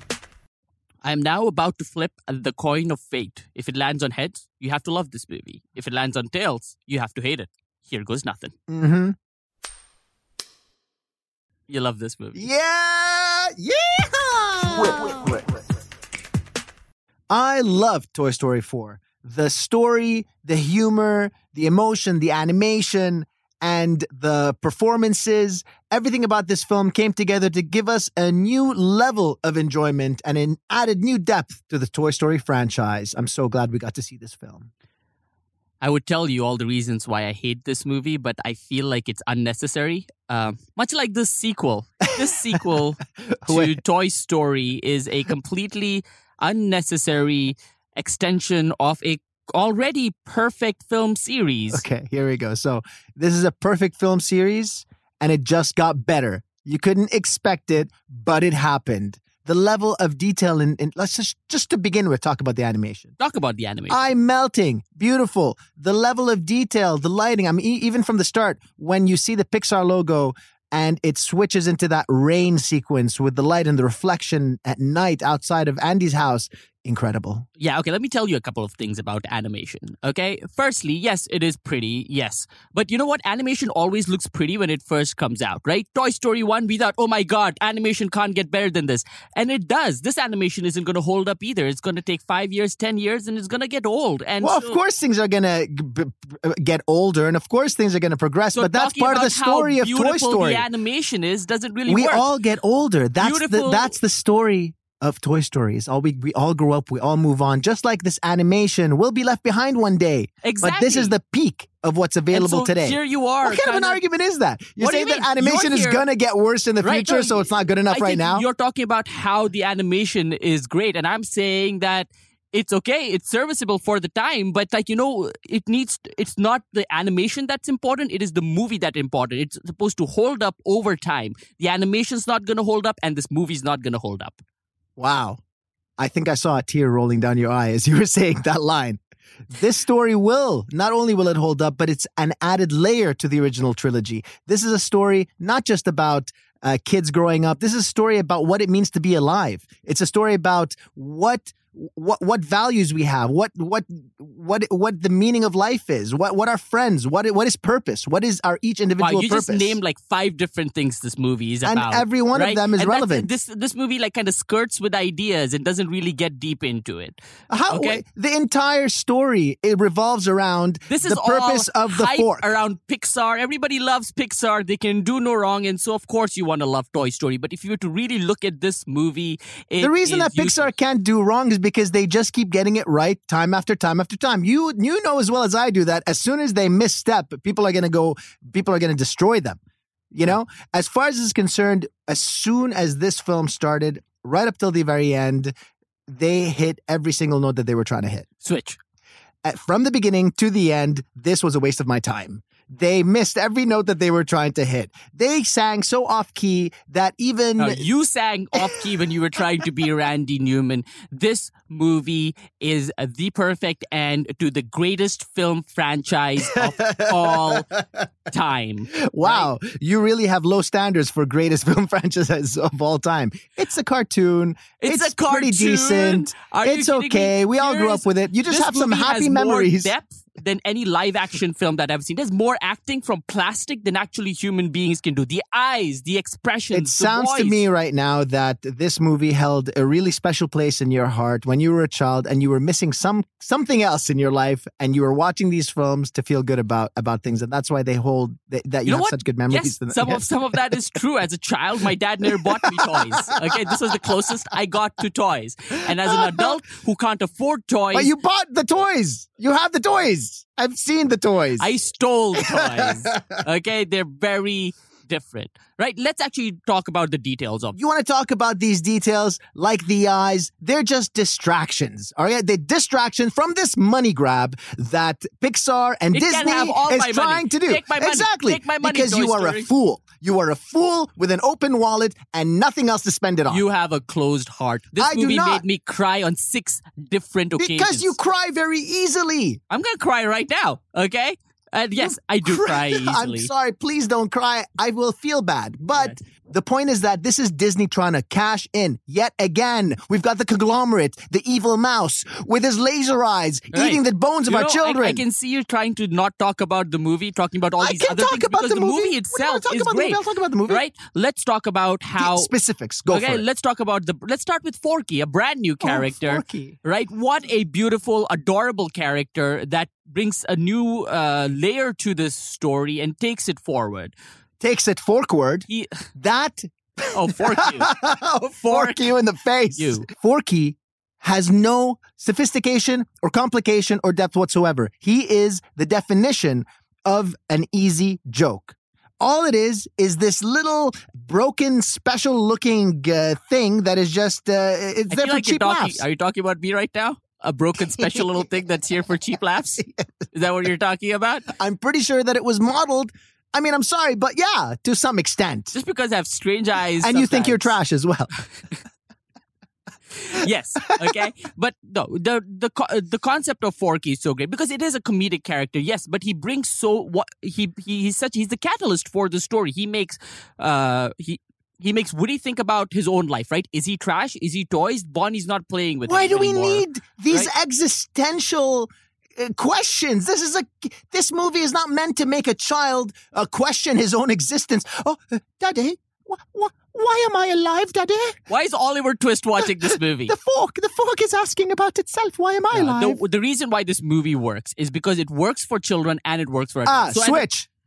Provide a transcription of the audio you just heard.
I am now about to flip the coin of fate. If it lands on heads, you have to love this movie. If it lands on tails, you have to hate it. Here goes nothing. mm-hmm. You love this movie. Yeah! Yeah! I love Toy Story 4. The story, the humor, the emotion, the animation, and the performances, everything about this film came together to give us a new level of enjoyment and an added new depth to the Toy Story franchise. I'm so glad we got to see this film. I would tell you all the reasons why I hate this movie, but I feel like it's unnecessary. Um, much like this sequel. This sequel to Toy Story is a completely unnecessary extension of a already perfect film series. Okay, here we go. So this is a perfect film series, and it just got better. You couldn't expect it, but it happened. The level of detail in, in let's just just to begin with, talk about the animation. Talk about the animation. I'm melting, beautiful. The level of detail, the lighting. I mean, e- even from the start, when you see the Pixar logo and it switches into that rain sequence with the light and the reflection at night outside of Andy's house, incredible. Yeah, okay, let me tell you a couple of things about animation. Okay, firstly, yes, it is pretty, yes. But you know what? Animation always looks pretty when it first comes out, right? Toy Story 1, we thought, oh my god, animation can't get better than this. And it does. This animation isn't going to hold up either. It's going to take five years, 10 years, and it's going to get old. And Well, so- of course things are gonna g- b- b- get older, and of course things are gonna progress. so but that's part of the story of Toy Story. The animation is doesn't really We work. all get older. That's the that's the story of Toy Stories. All we we all grow up, we all move on. Just like this animation we'll be left behind one day. exactly. But this is the peak of what's available so today. Here you are. what kind of an kinda- argument is that? You're What you saying that animation is gonna get worse in the Right, future, no, so it's not good enough I right think now. You're talking about how the animation is great, and I'm saying that it's okay, it's serviceable for the time, but like you know, it needs. It's not the animation that's important; it is the movie that's important. It's supposed to hold up over time. The animation's not going to hold up, and this movie's not going to hold up. Wow. I think I saw a tear rolling down your eye as you were saying that line. This story will, not only will it hold up, but it's an added layer to the original trilogy. This is a story not just about uh, kids growing up. This is a story about what it means to be alive. It's a story about what what what values we have, what what what what the meaning of life is, what what are friends, what what is purpose, what is our each individual wow, you purpose. just named like five different things this movie is and about. And every one right? of them is And relevant. This this movie like kind of skirts with ideas and doesn't really get deep into it. How okay. the entire story it revolves around This is the purpose all of the hype fork. around Pixar. Everybody loves Pixar. They can do no wrong, and so of course you want to love Toy Story. But if you were to really look at this movie, the reason that Pixar useless. can't do wrong is because they just keep getting it right time after time after time. You you know as well as I do that as soon as they misstep, people are going to go people are going to destroy them. You know? As far as is concerned, as soon as this film started, right up till the very end, they hit every single note that they were trying to hit. switch. At, from the beginning to the end, this was a waste of my time. They missed every note that they were trying to hit. They sang so off key that even Now, you sang off key when you were trying to be Randy Newman. This movie is the perfect end to the greatest film franchise of all time. Wow, you really have low standards for greatest film franchises of all time. It's a cartoon. It's, It's a cartoon. pretty decent. Are it's kidding me? okay. We all grew up with it. You just have some happy memories. Depth than any live action film that I've seen. There's more acting from plastic than actually human beings can do. The eyes, the expressions. It sounds to me right now that this movie held a really special place in your heart when you were a child and you were missing some something else in your life and you were watching these films to feel good about about things and that's why they hold that, that you, You know have what? such good memories. Yes, to them. some of some of that is true. As a child, my dad never bought me toys. Okay, this was the closest I got to toys. And as an adult who can't afford toys, But you bought the toys. You have the toys. I've seen the toys. I stole the toys. Okay, they're very different. Right? Let's actually talk about the details of you want to talk about these details like the eyes they're just distractions all right they're distractions from this money grab that pixar and It disney have all is my money. trying to do Take my money. exactly Take my money, because you are Story. a fool you are a fool with an open wallet and nothing else to spend it on You have a closed heart. This I do movie made me cry on six different occasions. because you cry very easily I'm gonna cry right now. Okay. And yes, I do cry I'm sorry, please don't cry. I will feel bad. But the point is that this is Disney trying to cash in yet again. We've got the conglomerate, the evil mouse with his laser eyes, Right. eating the bones of You our know, I- children. I, can see you trying to not talk about the movie, talking about all I these other talk things about because the movie. What itself is about the great. movie? I'll talk about the movie. Right? Let's talk about The how. specifics. Go okay, for it. let's talk about the. Let's start with Forky, a brand new character. Oh, Forky. Right? What a beautiful, adorable character that brings a new uh, layer to this story and takes it forward. Takes it forkward. He, That oh, Forky. fork you in the face. You. Forky has no sophistication or complication or depth whatsoever. He is the definition of an easy joke. All it is is this little broken, special looking uh, thing that is just, uh, there for like cheap talking. laughs. Are you talking about me right now? A broken special little thing that's here for cheap laughs? Is that what you're talking about? I'm pretty sure that it was modeled. I mean, I'm sorry, but yeah, to some extent. Just because I have strange eyes. And you think you're trash as well. yes okay but no the the the concept of forky is so great because it is a comedic character yes but he brings so what he, he he's such he's the catalyst for the story he makes uh he he makes Woody think about his own life, right? Is he trash? Is he toys? Bonnie's not playing with Why do we anymore. need these right? existential questions? This is a this movie is not meant to make a child uh, question his own existence. Oh, uh, Daddy, wh- wh- why am I alive, Daddy? Why is Oliver Twist watching this movie? The fork, the fork is asking about itself. Why am I Yeah, alive? the, the reason why this movie works is because it works for children and it works for ah. So, switch.